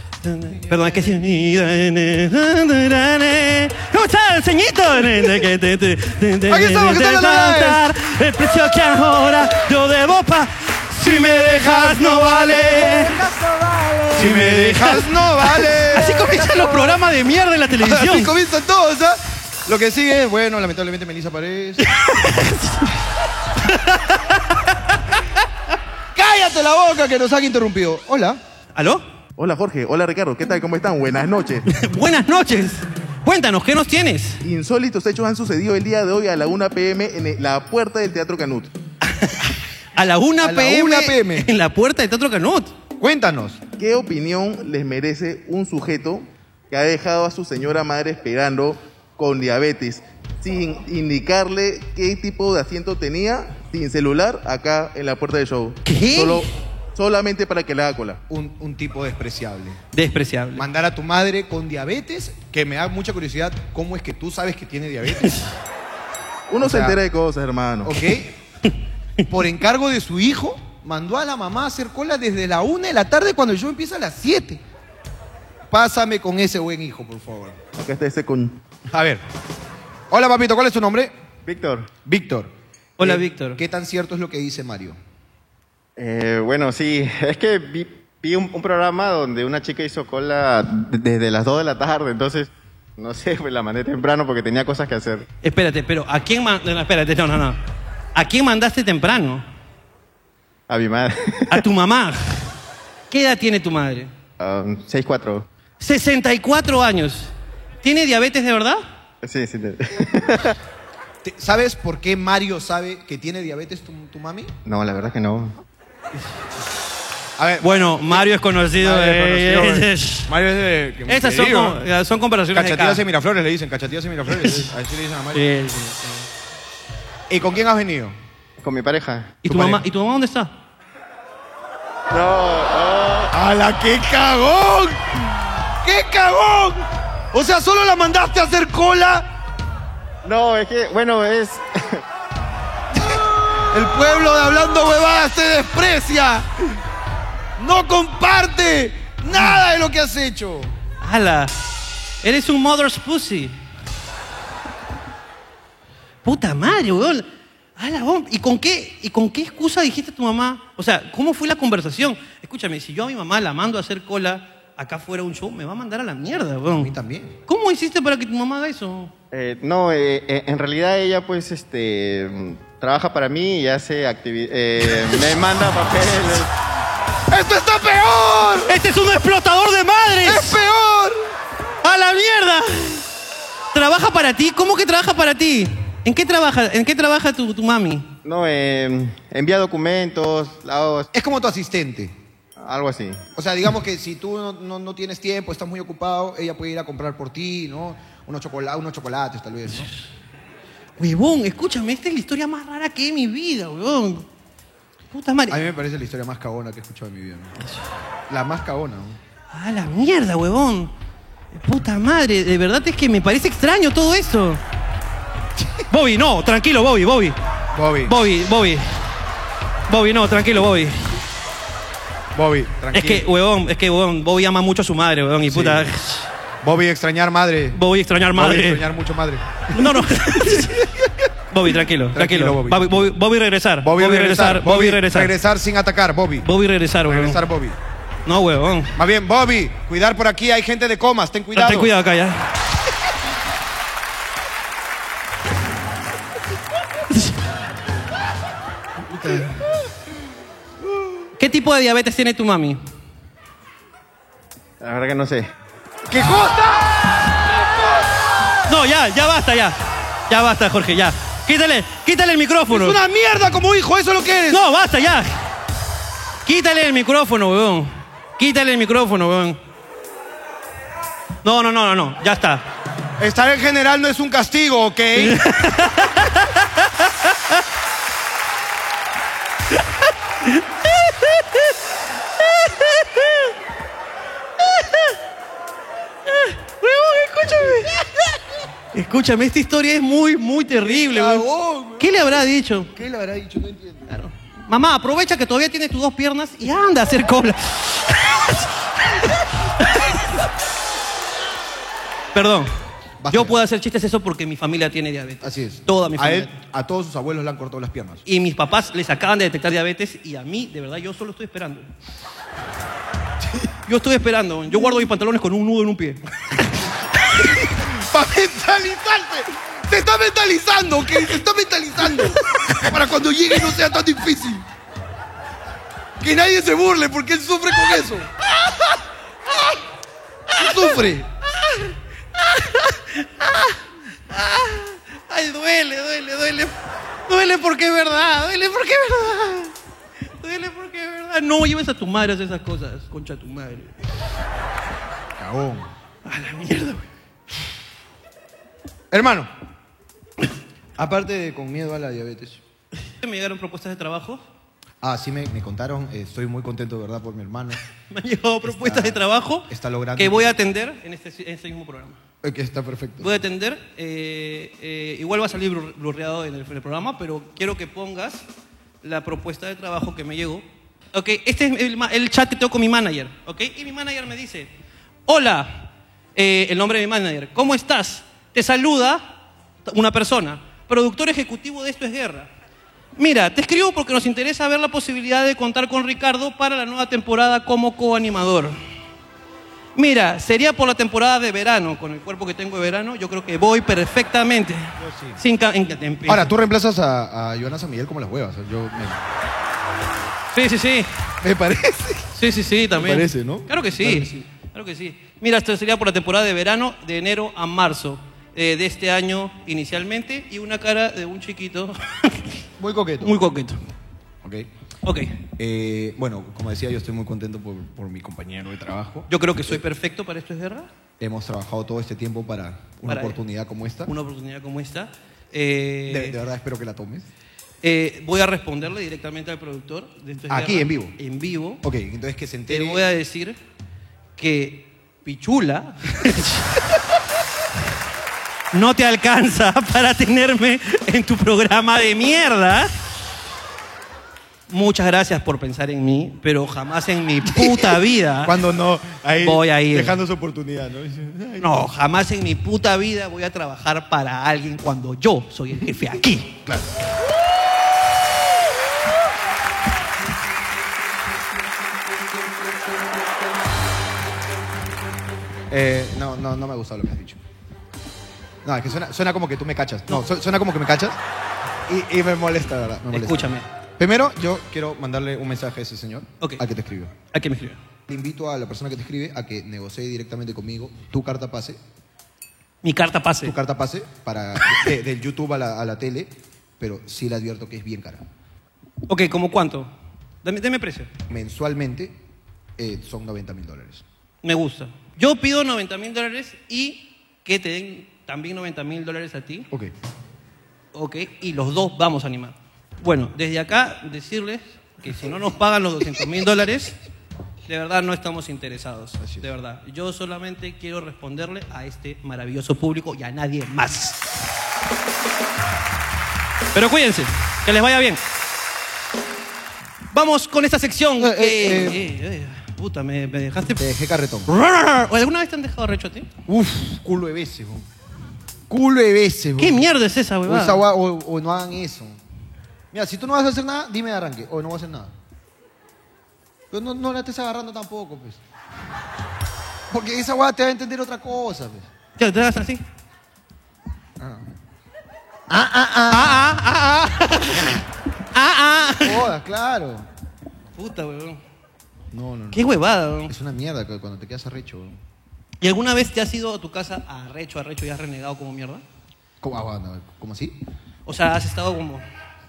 Perdón, es que sí. ¿Cómo está el ceñito? Aquí estamos, ¿qué tal, Andrés? El precio que ahora yo debo pa... Si me dejas no vale. Si me dejas, no vale. Así comienzan los programas de mierda en la televisión. Así comienzan todos, ¿ah? Lo que sigue es, bueno, lamentablemente Melissa Paredes. ¡Cállate la boca que nos han interrumpido! Hola. ¿Aló? Hola Jorge, hola Ricardo, ¿qué tal? ¿Cómo están? Buenas noches. Buenas noches. Cuéntanos, ¿qué nos tienes? Insólitos hechos han sucedido el día de hoy a la 1 pm en el- la puerta del Teatro Canut. A la 1 A la PM, 1 PM. En la puerta del Teatro Canut. Cuéntanos. ¿Qué opinión les merece un sujeto que ha dejado a su señora madre esperando con diabetes sin indicarle qué tipo de asiento tenía, sin celular, acá en la puerta del show? ¿Qué? Solo, solamente para que le haga cola. Un, un tipo despreciable. Despreciable. Mandar a tu madre con diabetes, que me da mucha curiosidad, ¿cómo es que tú sabes que tiene diabetes? Uno O se sea, entera de cosas, hermano. ¿Ok? Por encargo de su hijo, mandó a la mamá a hacer cola desde la 1 de la tarde cuando el show empieza a las 7. Pásame con ese buen hijo, por favor. Acá está ese con A ver. Hola, papito, ¿cuál es tu nombre? Víctor. Víctor. Hola, Eh, Víctor. ¿Qué tan cierto es lo que dice Mario? Eh, bueno, sí, es que vi, vi un, un programa donde una chica hizo cola de- desde las 2 de la tarde, entonces, no sé, pues la mandé temprano porque tenía cosas que hacer. Espérate, pero ¿a quién mandaste? Espérate, no, no, no. ¿A quién mandaste temprano? A mi madre. A tu mamá. ¿Qué edad tiene tu madre? Um, 6-4. 64 años. ¿Tiene diabetes de verdad? Sí, sí. te- Te- ¿Sabes por qué Mario sabe que tiene diabetes tu, tu mami? No, la verdad que no. A ver. Bueno, Mario es conocido. Mario eh, es conocido, eh, eh. Mario es de. que- Esas te son digo, como- eh, son comparaciones de Cachatías cada- y Miraflores le dicen, cachatías y Miraflores. Así le dicen a Mario. eh, ¿Y con quién has venido? Con mi pareja. ¿Y tu, mamá, ¿Y tu mamá dónde está? ¡A la que cagón! ¡Qué cagón! O sea, solo la mandaste a hacer cola. No, es que, bueno, es. El pueblo de hablando huevadas te desprecia. No comparte nada de lo que has hecho. ¡Hala! Eres un mother's pussy. Puta madre, weón. ¡Hala, weón! ¿Y con, qué, ¿Y con qué excusa dijiste a tu mamá? O sea, ¿cómo fue la conversación? Escúchame, si yo a mi mamá la mando a hacer cola acá fuera un show, me va a mandar a la mierda, weón. A mí también. ¿Cómo hiciste para que tu mamá haga eso? Eh, no, eh, eh, en realidad ella, pues, este. mm, Trabaja para mí y hace actividad. me manda papeles. ¡Esto está peor! ¡Este es un explotador de madres! ¡Es peor! ¡A la mierda! ¿Trabaja para ti? ¿Cómo que trabaja para ti? ¿En qué trabaja, en qué trabaja tu, tu mami? No, eh, envía documentos, hago Es como tu asistente. algo así. O sea, digamos que si tú no, no- no tienes tiempo, estás muy ocupado, ella puede ir a comprar por ti, ¿no? Unos, chocola- unos chocolates, tal vez, ¿no? Huevón, escúchame, esta es la historia más rara que he en mi vida, huevón. Puta madre. A mí me parece la historia más cagona que he escuchado en mi vida. ¿no? La más cagona. ¿no? A la mierda, huevón. Puta madre, de verdad es que me parece extraño todo esto. Bobby, no, tranquilo, Bobby, Bobby. Bobby, Bobby, Bobby. Bobby, no, tranquilo, Bobby. Bobby, Es tranquilo. que, huevón, es que, huevón, Bobby ama mucho a su madre, huevón, y puta, Bobby, extrañar madre. Bobby extrañar Bobby, madre. extrañar mucho madre. No, no. Bobby, tranquilo, tranquilo. Tranquilo, Bobby. Bobby. Bobby, Bobby regresar. Bobby, regresar. Bobby regresar. Regresar sin atacar, Bobby. Bobby regresar, huevón. Regresar, Bobby. No, huevón. Más bien, Bobby, cuidar por aquí, hay gente de comas, ten cuidado. Ten cuidado acá ya. ¿Qué tipo de diabetes tiene tu mami? La verdad que no sé. ¡Qué cosa! No, ya, ya basta, ya. Ya basta, Jorge, ya. Quítale, quítale el micrófono. ¡Es una mierda como hijo! ¡Eso es lo que eres! No, basta, ya. Quítale el micrófono, weón. Quítale el micrófono, weón. No, no, no, no, no. Ya está. Estar en general no es un castigo, ¿ok? Escúchame, esta historia es muy, muy terrible, cagón, weón. ¿Qué le habrá dicho? ¿Qué le habrá dicho? No entiendo. Mamá, aprovecha que todavía tienes tus dos piernas y anda a hacer cola. Perdón. Yo puedo hacer chistes eso porque mi familia tiene diabetes. Así es. Toda mi A familia. él, a todos sus abuelos le han cortado las piernas. Y mis papás les acaban de detectar diabetes y a mí, de verdad, yo solo estoy esperando. Yo estoy esperando. Yo guardo mis pantalones con un nudo en un pie. ¡Para mentalizarte! ¡Te está mentalizando! ¡Que se está mentalizando! Para cuando llegue no sea tan difícil. Que nadie se burle porque él sufre con eso. ¡Sufre! Ay, duele, duele, duele. Duele porque es verdad, duele porque es verdad. Duele porque es verdad. No lleves a tu madre a hacer esas cosas, concha tu madre. Cagón. A la mierda, güey. Hermano. Aparte de con miedo a la diabetes. Me llegaron propuestas de trabajo. Ah, sí me, me contaron. eh, estoy muy contento, de verdad, por mi hermano. Me han llegado propuestas de trabajo Está logrando. que voy a atender en este, en este mismo programa. Eh, Que está perfecto. Voy a atender. eh, eh, igual va a salir blu- blurreado en el, en el programa, pero quiero que pongas la propuesta de trabajo que me llegó. Ok, este es el, ma- el chat que tengo con mi manager. Ok, y mi manager me dice: Hola, eh, el nombre de mi manager, ¿cómo estás? Te saluda una persona, productor ejecutivo de Esto es Guerra. Mira, te escribo porque nos interesa ver la posibilidad de contar con Ricardo para la nueva temporada como coanimador. Mira, sería por la temporada de verano, con el cuerpo que tengo de verano, yo creo que voy perfectamente. Sin ca- en- en- Ahora, tú reemplazas a, a Joana San Miguel como las huevas. Yo me, Sí, sí, sí. me parece. Sí, sí, sí, también. Me parece, ¿no? Claro que sí. Claro que sí. Mira, esto sería por la temporada de verano, de enero a marzo eh, de este año inicialmente, y una cara de un chiquito. Muy coqueto. Muy coqueto. Ok. Ok. Eh, bueno, como decía, yo estoy muy contento por, por mi compañero de trabajo. Yo creo que soy perfecto para esto es guerra. Hemos trabajado todo este tiempo para una Para- oportunidad como esta. Una oportunidad como esta. Eh, De, de verdad espero que la tomes. eh, voy a responderle directamente al productor. de Esto es Aquí, Guerra. en vivo. En vivo. Ok, entonces que se Te entere. voy a decir que Pichula no te alcanza para tenerme en tu programa de mierda. Muchas gracias por pensar en mí, pero jamás en mi puta vida. Cuando no, ahí, Voy a ir. Dejando su oportunidad, ¿no? Dice, "Ay, No, jamás en mi puta vida voy a trabajar para alguien cuando yo soy el jefe aquí. Claro. Eh, no, no, no me ha gustado lo que has dicho. No, es que suena, suena como que tú me cachas. No, su- suena como que me cachas. Y, y me molesta, la verdad. me molesta. Escúchame. Primero, yo quiero mandarle un mensaje a ese señor. Ok. Al que te escribió. ¿A qué me escribe? Te invito a la persona que te escribe a que negocie directamente conmigo tu carta pase. Mi carta pase. Tu carta pase para, de- del YouTube a la, a la tele. Pero sí le advierto que es bien cara. Ok, ¿cómo cuánto? Dame, deme precio. Mensualmente eh, son 90 mil dólares. Me gusta. Yo pido 90 mil dólares y que te den también 90 mil dólares a ti. Ok. Ok, y los dos vamos a animar. Bueno, desde acá decirles que si no nos pagan los 200 mil dólares, de verdad no estamos interesados. De verdad. Yo solamente quiero responderle a este maravilloso público y a nadie más. Pero cuídense, que les vaya bien. Vamos con esta sección. que- eh, eh, puta, me, me dejaste. Te dejé carretón. ¿Alguna vez te han dejado recho a ti? Uf, culo de veces, bo. Culo de veces, bo. ¿Qué mierda es esa, O, huevada? esa gua- o- o no hagan eso. Mira, si tú no vas a hacer nada, dime de arranque. O no voy a hacer nada. Pero no, no la estés agarrando tampoco, pues. Porque esa guada te va a entender otra cosa, pues. Ya, ¿Te das así? Ah, ah, ah. Ah, ah, ah. ah, ah. Jodas, claro. Puta, huevón. No, no, no. Qué huevada, huevón. Es una mierda cu- cuando te quedas arrecho, bo. ¿Y alguna vez te has ido a tu casa arrecho, arrecho y has renegado como mierda? ¿Cómo, ah, bueno, ¿cómo así? O sea, has estado como...